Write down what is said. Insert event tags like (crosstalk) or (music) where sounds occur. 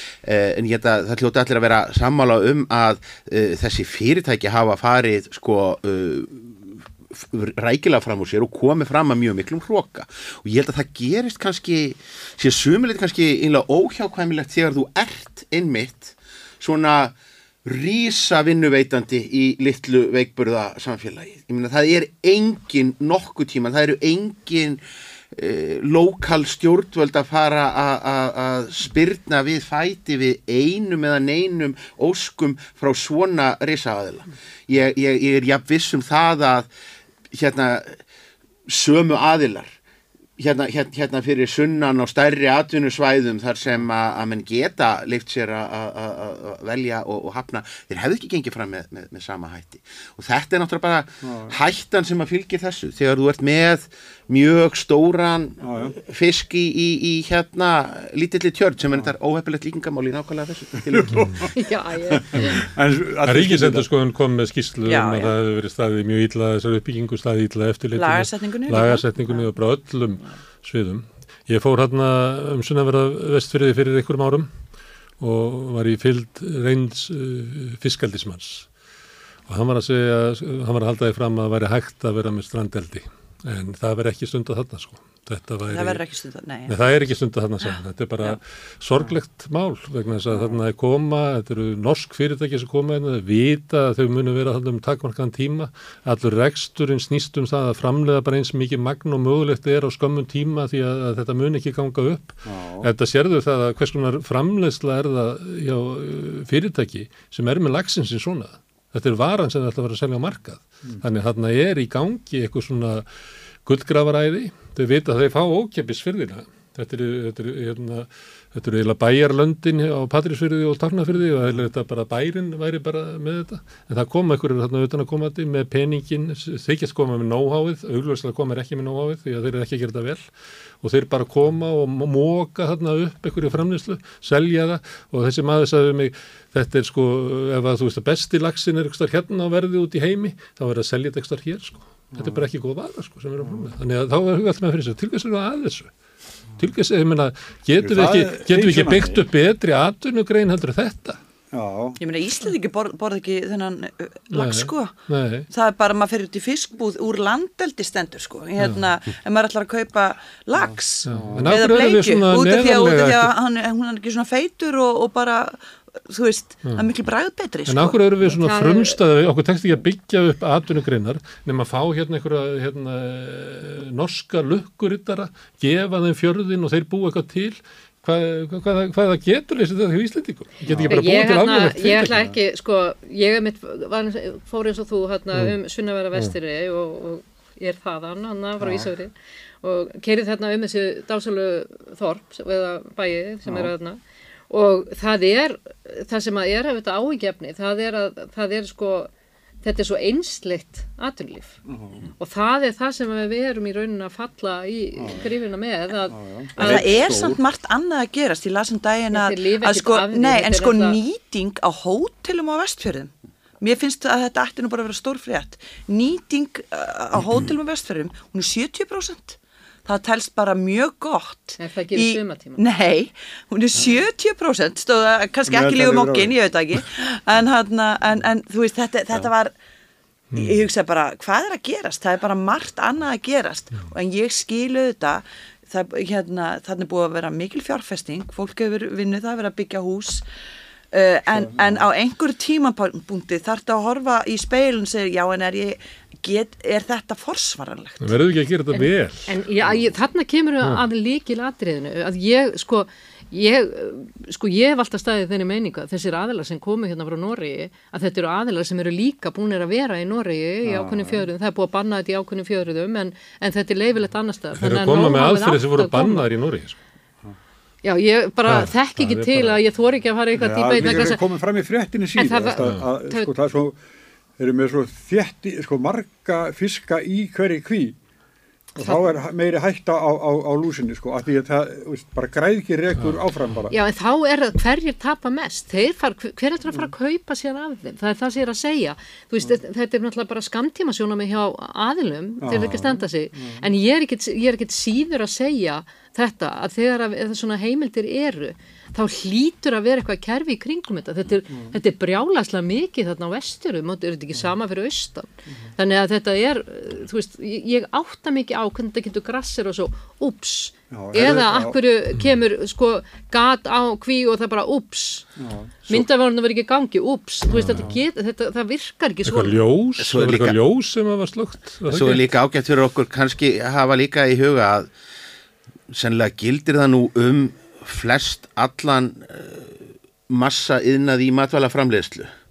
Uh, en ég að það hljóti allir að vera sammála um að þessi fyrirtæki hafa farið sko rækilega fram úr sér og komið fram að mjög miklum hróka og ég held að það gerist kannski sé sumilegt kannski einlega óhjákvæmilegt þegar þú ert einmitt svona rísa vinnuveitandi í litlu veikburða samfélagi. Ég meina það er engin nokkuð tíma, það eru engin uh, lokal stjórnvöld að fara að spyrna við fæti við einum eða neinum óskum frá svona risaðila. Ég, ég, ég er jafn viss um það að hérna sömu aðilar. Hérna, hérna, hérna fyrir sunnan á stærri atvinnusvæðum þar sem að, menn geta leift sér að- velja og, og hafna, þeir hefðu ekki gengið fram með, með, með sama hætti. Og þetta er náttúrulega bara hættan sem að fylgir þessu. Þegar þú ert með mjög stóran fisk í, í, í hérna lítilli tjörn sem er þetta óhefilegt líkingamál í nákvæmlega þessu. (laughs) Já, ég, En Ríkisendur skoðun kom með skýslu Já, um að það hefur verið staðið mjög illa þessar uppbyggingu staðið illa eftirlitinu. Lagasetningunni líka. lagasetningunni og bara öllum sviðum. Ég fór hérna um sunnaverða vestfyrir fyrir einhverjum árum og var í fylld reyns uh, fiskaldismanns og hann var að segja, hann var að halda því fram að væri hægt að vera með strandeldi en það veri ekki stund að þarna sko þetta væri það verður ekki stundar, nei. Nei, það er ekki stund að þarna segja. Þetta er bara sorglegt mál vegna þess að þarna er koma, þetta eru norsk fyrirtæki sem koma hérna, þau vita að þau munu vera þarna um takmarkaðan tíma. Allur reksturinn snýst um það að framlega bara eins mikið magn og mögulegt er á skömmun tíma því að, að þetta mun ekki ganga upp. Já. Þetta sérðu það að hvers konar framleiðsla er það hjá uh, fyrirtæki sem er með lagsin sin svona. Þetta er varan sem það ætla að vera að selja á markað. Þannig að þarna er í gangi eitthvað svona gullgrafaræði, þau vita að þau fá ókjöpis fyrðina. Þetta eru, þetta eru, hérna, þetta eru eiginlega bæjarlöndin á Patrísfyrði og Tarnafyrði og eiginlega þetta bara bærin væri bara með þetta. En það koma einhverjur þarna utan að koma þetta með peningin, þykjast koma með nóháið, augljóslega koma er ekki með nóháið því að þeir eru ekki að gera þetta vel og þeir bara koma og móka þarna upp einhverju framlýslu, selja það og þessi maður sagði mig, þetta er sko, ef að þú veist að besti lagsin er eitthvað hérna á verði út í heimi, þá er að selja þetta eitthvað hér sko. Þetta er bara ekki góð vara sko sem er að framlega. Þannig að þá er hugað með fyrir þessu, til hvers er það að þessu? Til ég meina, getum við ekki, getum ekki byggt upp betri atvinnugrein heldur en þetta? Já, Ég meina Íslandingi borð, borð ekki þennan lags sko. Nei, Það er bara að maður fyrir út í fiskbúð úr landeldi stendur sko. Hérna, ef maður ætlar að kaupa lags. En eða bleikju út af því að, að hún er ekki svona feitur og, og bara, þú veist, það er miklu bragð betri En sko. okkur eru við svona Það frumstæði, okkur tekst ekki að byggja upp atvinnugreinar nema að fá hérna einhverja hérna, norska lukkurittara, gefa þeim fjörðin og þeir búa eitthvað til. Hvað, hvað, hvað, það getur leysið þetta hjá Íslendingum? Get ekki bara búið til hérna, alveg ég ætla ekki, sko, ég er mitt, var, fór eins og þú hérna Mm. um Sunnavera vestiri og, og ég er þaðan, hann frá Ísafri og kerið þarna um þessi dásalu þorp eða bæi sem eru þarna og það er, það sem að er af þetta áhugjefni, það er að, það er sko, þetta er svo einsleitt atvinnlíf og það er það sem við erum í raunin að falla í grifina með að, En að það er stór. samt margt annað að gerast. Í lasum daginn að, að sko, af því, nei, en sko nýting á hótelum á vestfjörðum. Mér finnst að þetta ætti nú bara að vera stór frétt nýting uh, á (clears throat) hótelum á vestfjörðum hún er 70% það telst bara mjög gott Er það ekki í sumartíma? Nei, hún er 70% stóða, kannski ekki lífum okkin, ég veit ekki. En, hana, en, en þú veist, þetta, þetta var ég hugsa bara, hvað er að gerast? Það er bara margt annað að gerast. En ég skilu þetta það, hérna, þannig er búið að vera mikil fjárfesting fólk hefur vinnið það, verið að byggja hús uh, en, en á einhverju tímapunkti þarf þetta að horfa í speilun og segja, já en er ég get, er þetta forsvaranlegt Verður ekki að gera þetta vel? En já, ég, þarna kemur að líkil atriðinu að ég sko ég, sko ég hef alltaf staðið þenni meininga þessir aðilar sem komu hérna frá Noregi að þetta eru aðilar sem eru líka búinir að vera í Noregi í ákunnum fjöruðum, það er búið að banna þetta í ákunnum fjöruðum en, en þetta er leifilegt annar stað Þeir eru að koma með aðferði sem voru bannaðar í Nóri. Sko. Já, ég bara Það- þekk ekki til bara- að ég þóri ekki að fara eitthvað dýpa í við erum komið fram í fréttinni En síðan það- sko, það er svo þétti, sko, marga fiska í hverju kví og þá er meiri hætta á, á, á lúsinni, sko, af því að það veist, bara græðki rekur áfram bara. Já, en þá er það hverjir tapa mest. Þeir far, hver er það að fara að kaupa sér af þeim? Það er það sem ég er að segja. Þú veist, þetta- þetta er náttúrulega bara skamtíma sjónami hjá aðilum þeir eru ekki að standa sig. En ég er er ekkit síður að segja þetta að þegar að, að svona heimildir eru þá hlýtur að vera eitthvað kerfi í kringum þetta. Þetta er, Mm. þetta er brjálaslega mikið þarna á vesturum, er þetta ekki sama fyrir austan. Mm-hmm. þannig að þetta er þú veist, ég, ég átta mikið á hvernig þetta getur grassir og svo, ups Já, eða já. akkur kemur sko gat á kví og það bara ups myndavörnum verður ekki í gangi, ups þú veist, þetta, get, þetta, það virkar ekki Eitthvað svona. ljós, Svo er það var eitthvað ljós sem að var slögt. Svo er líka ágætt fyrir okkur kannski hafa líka í huga að sennilega gildir það nú um flest allan uh, massa yðnað í matvæla framleiðslu